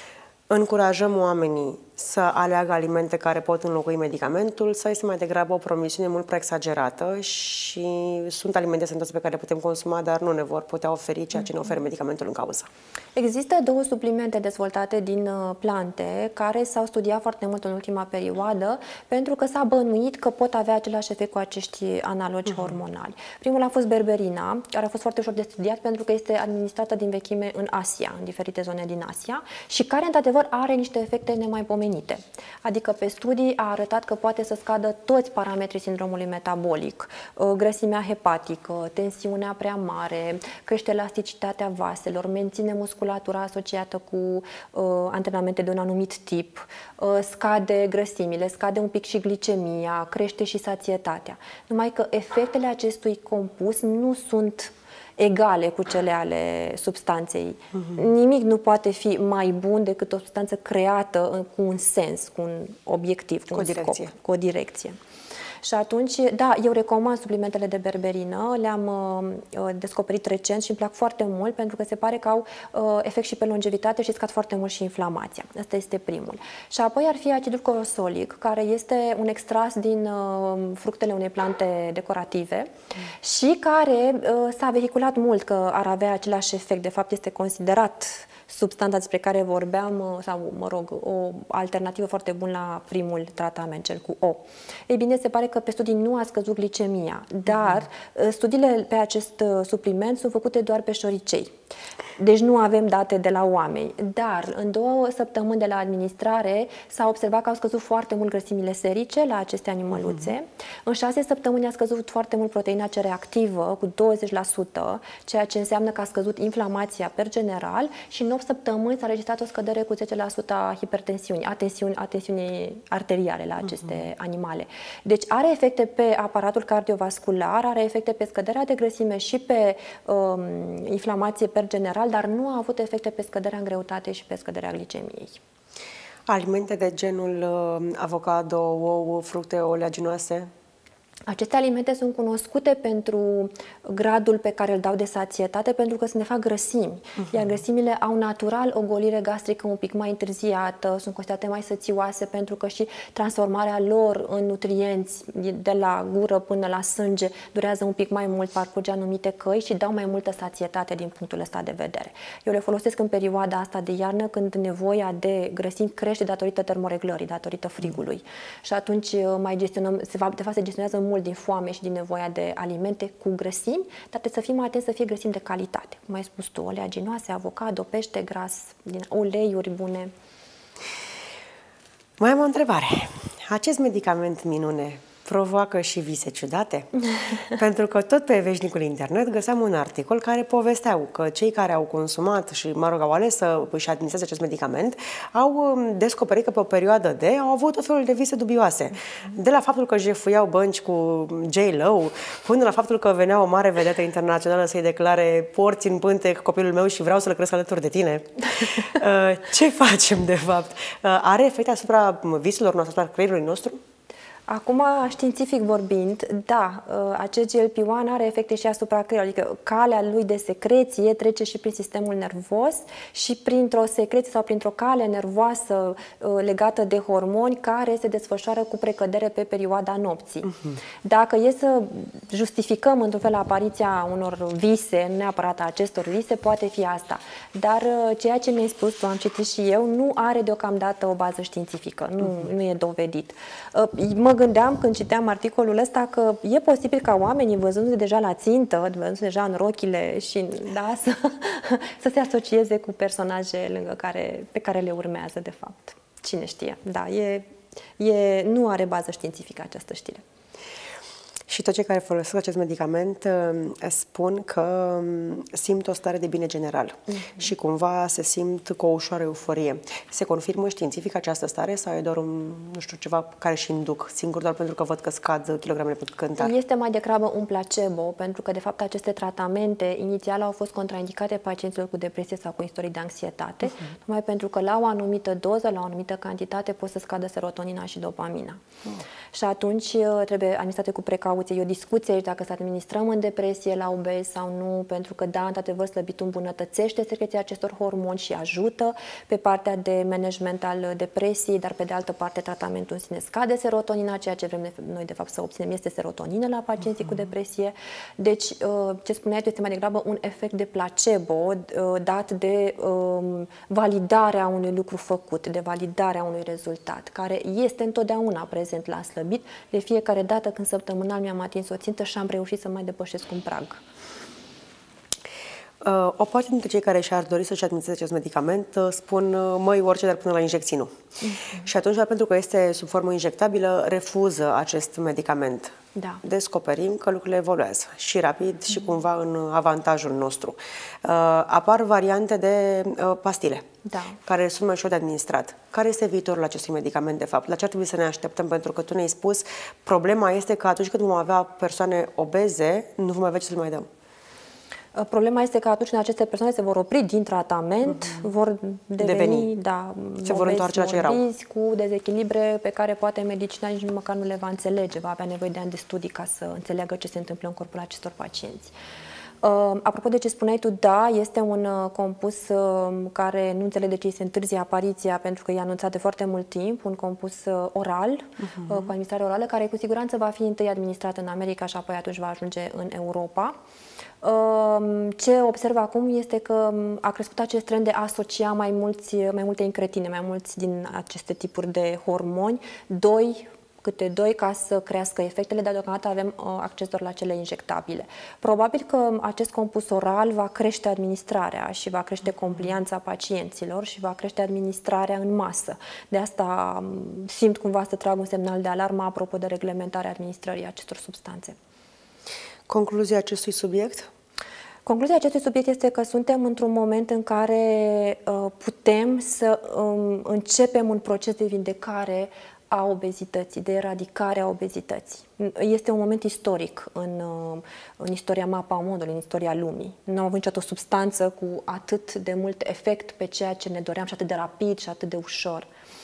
Încurajăm oamenii să aleagă alimente care pot înlocui medicamentul sau este mai degrabă o promisiune mult prea exagerată și sunt alimente sănătoase pe care le putem consuma, dar nu ne vor putea oferi ceea ce ne oferă medicamentul în cauză. Există două suplimente dezvoltate din uh, plante care s-au studiat foarte mult în ultima perioadă pentru că s-a bănuit că pot avea același efect cu acești analogi uh-huh. hormonali. Primul a fost berberina, care a fost foarte ușor de studiat pentru că este administrată din vechime în Asia, în diferite zone din Asia și care, într-adevăr, are niște efecte nemaipomenite omenite. Adică pe studii a arătat că poate să scadă toți parametrii sindromului metabolic, uh, grăsimea hepatică, tensiunea prea mare, crește elasticitatea vaselor, menține musculatura asociată cu uh, antrenamente de un anumit tip, uh, scade grăsimile, scade un pic și glicemia, crește și sațietatea. Numai că efectele acestui compus nu sunt egale cu cele ale substanței. Uh-huh. Nimic nu poate fi mai bun decât o substanță creată cu un sens, cu un obiectiv, cu, cu un direcție. scop, cu o direcție. Și atunci, da, eu recomand suplimentele de berberină, le-am uh, uh, descoperit recent și îmi plac foarte mult pentru că se pare că au uh, efect și pe longevitate și scad foarte mult și inflamația. Asta este primul. Și apoi ar fi acidul corosolic, care este un extras din uh, fructele unei plante decorative mm. și care uh, s-a vehiculat mult că ar avea același efect. De fapt, este considerat substanța despre care vorbeam, uh, sau, mă rog, o alternativă foarte bună la primul tratament, cel cu O. Ei bine, se pare că pe studii nu a scăzut glicemia, dar uh, studiile pe acest uh, supliment sunt făcute doar pe șoricei. Deci nu avem date de la oameni. Dar în două săptămâni de la administrare s-a observat că au scăzut foarte mult grăsimile serice la aceste animăluțe. Mm-hmm. În șase săptămâni a scăzut foarte mult proteina C reactivă cu 20%, ceea ce înseamnă că a scăzut inflamația per general și în 8 săptămâni s-a registrat o scădere cu 10% a hipertensiunii, a tensiunii, a tensiunii arteriale la aceste mm-hmm. animale. Deci are efecte pe aparatul cardiovascular, are efecte pe scăderea de grăsime și pe um, inflamație per general, dar nu a avut efecte pe scăderea în greutate și pe scăderea glicemiei. Alimente de genul uh, avocado, ou, fructe oleaginoase? Aceste alimente sunt cunoscute pentru gradul pe care îl dau de sațietate, pentru că sunt de fapt grăsimi. Uh-huh. Iar grăsimile au natural o golire gastrică un pic mai întârziată, sunt considerate mai sățioase pentru că și transformarea lor în nutrienți de la gură până la sânge durează un pic mai mult, parcurge anumite căi și dau mai multă sațietate din punctul ăsta de vedere. Eu le folosesc în perioada asta de iarnă când nevoia de grăsimi crește datorită termoreglării, datorită frigului. Și atunci uh, mai gestionăm, se va, de fapt se gestionează mult din foame și din nevoia de alimente cu grăsimi, dar trebuie să fim atenți să fie grăsimi de calitate. Cum ai spus tu, oleaginoase, avocado, pește gras, din uleiuri bune. Mai am o întrebare. Acest medicament minune provoacă și vise ciudate? Pentru că tot pe veșnicul internet găseam un articol care povesteau că cei care au consumat și, mă rog, au ales să își administreze acest medicament, au um, descoperit că pe o perioadă de au avut o felul de vise dubioase. De la faptul că jefuiau bănci cu J-Lo, până la faptul că venea o mare vedetă internațională să-i declare porți în pântec copilul meu și vreau să-l cresc alături de tine. Uh, ce facem, de fapt? Uh, are efecte asupra viselor noastre, asupra creierului nostru? Acum, științific vorbind, da, ă, acest GLP-1 are efecte și asupra creierului, adică calea lui de secreție trece și prin sistemul nervos și printr-o secreție sau printr-o cale nervoasă ă, legată de hormoni care se desfășoară cu precădere pe perioada nopții. Uh-huh. Dacă e să justificăm într-un fel apariția unor vise, nu neapărat a acestor vise, poate fi asta. Dar ă, ceea ce mi-ai spus, tu am citit și eu, nu are deocamdată o bază științifică, nu, uh-huh. nu e dovedit. Mă gândeam când citeam articolul ăsta că e posibil ca oamenii văzându-se deja la țintă, văzându-se deja în rochile și da, să, să se asocieze cu personaje lângă care, pe care le urmează de fapt. Cine știe? Da, e, e, nu are bază științifică această știre. Și toți cei care folosesc acest medicament uh, spun că um, simt o stare de bine general uh-huh. și cumva se simt cu o ușoară euforie. Se confirmă științific această stare sau e doar un, nu știu, ceva care și induc singur doar pentru că văd că scad kilogramele pe cântar? Este mai degrabă un placebo, pentru că de fapt aceste tratamente inițial au fost contraindicate pacienților cu depresie sau cu istorie de anxietate, uh-huh. numai pentru că la o anumită doză, la o anumită cantitate pot să scadă serotonina și dopamina. Uh-huh și atunci uh, trebuie administrate cu precauție. E o discuție aici dacă să administrăm în depresie la obez sau nu, pentru că, da, într-adevăr, slăbitul îmbunătățește secreția acestor hormoni și ajută pe partea de management al depresiei, dar pe de altă parte tratamentul în sine scade serotonina, ceea ce vrem noi de fapt să obținem este serotonină la pacienții uh-huh. cu depresie. Deci, uh, ce spuneai este mai degrabă un efect de placebo uh, dat de um, validarea unui lucru făcut, de validarea unui rezultat, care este întotdeauna prezent la slăbire slăbit, de fiecare dată când săptămânal mi-am atins o țintă și am reușit să mai depășesc un prag. Uh, o parte dintre cei care și-ar dori să-și administreze acest medicament uh, spun, uh, măi, orice, dar până la injecții nu. Uh-huh. Și atunci, pentru că este sub formă injectabilă, refuză acest medicament. Da. Descoperim că lucrurile evoluează și rapid și cumva în avantajul nostru. Uh, apar variante de uh, pastile da. care sunt mai ușor de administrat. Care este viitorul acestui medicament, de fapt? La ce ar trebui să ne așteptăm? Pentru că tu ne-ai spus, problema este că atunci când vom avea persoane obeze, nu vom avea ce să le mai dăm. Uh, problema este că atunci când aceste persoane se vor opri din tratament, mm-hmm. vor deveni, deveni. Da, se vor întoarce la ce erau. cu dezechilibre pe care poate medicina nici măcar nu le va înțelege, va avea nevoie de ani de studii ca să înțeleagă ce se întâmplă în corpul acestor pacienți. Uh, apropo de ce spuneai tu, da, este un uh, compus uh, care nu înțelege de ce se întârzie apariția pentru că e anunțat de foarte mult timp, un compus uh, oral, uh-huh. cu administrare orală, care cu siguranță va fi întâi administrat în America și apoi atunci va ajunge în Europa. Um, ce observ acum este că um, a crescut acest trend de a asocia mai, mulți, mai multe incretine, mai mulți din aceste tipuri de hormoni, doi câte doi ca să crească efectele, dar deocamdată avem uh, acces doar la cele injectabile. Probabil că acest compus oral va crește administrarea și va crește complianța pacienților și va crește administrarea în masă. De asta um, simt cumva să trag un semnal de alarmă apropo de reglementarea administrării acestor substanțe. Concluzia acestui subiect? Concluzia acestui subiect este că suntem într-un moment în care uh, putem să um, începem un proces de vindecare a obezității, de eradicare a obezității. Este un moment istoric în, uh, în istoria mapa modului, în istoria lumii. Nu am avut niciodată o substanță cu atât de mult efect pe ceea ce ne doream și atât de rapid și atât de ușor.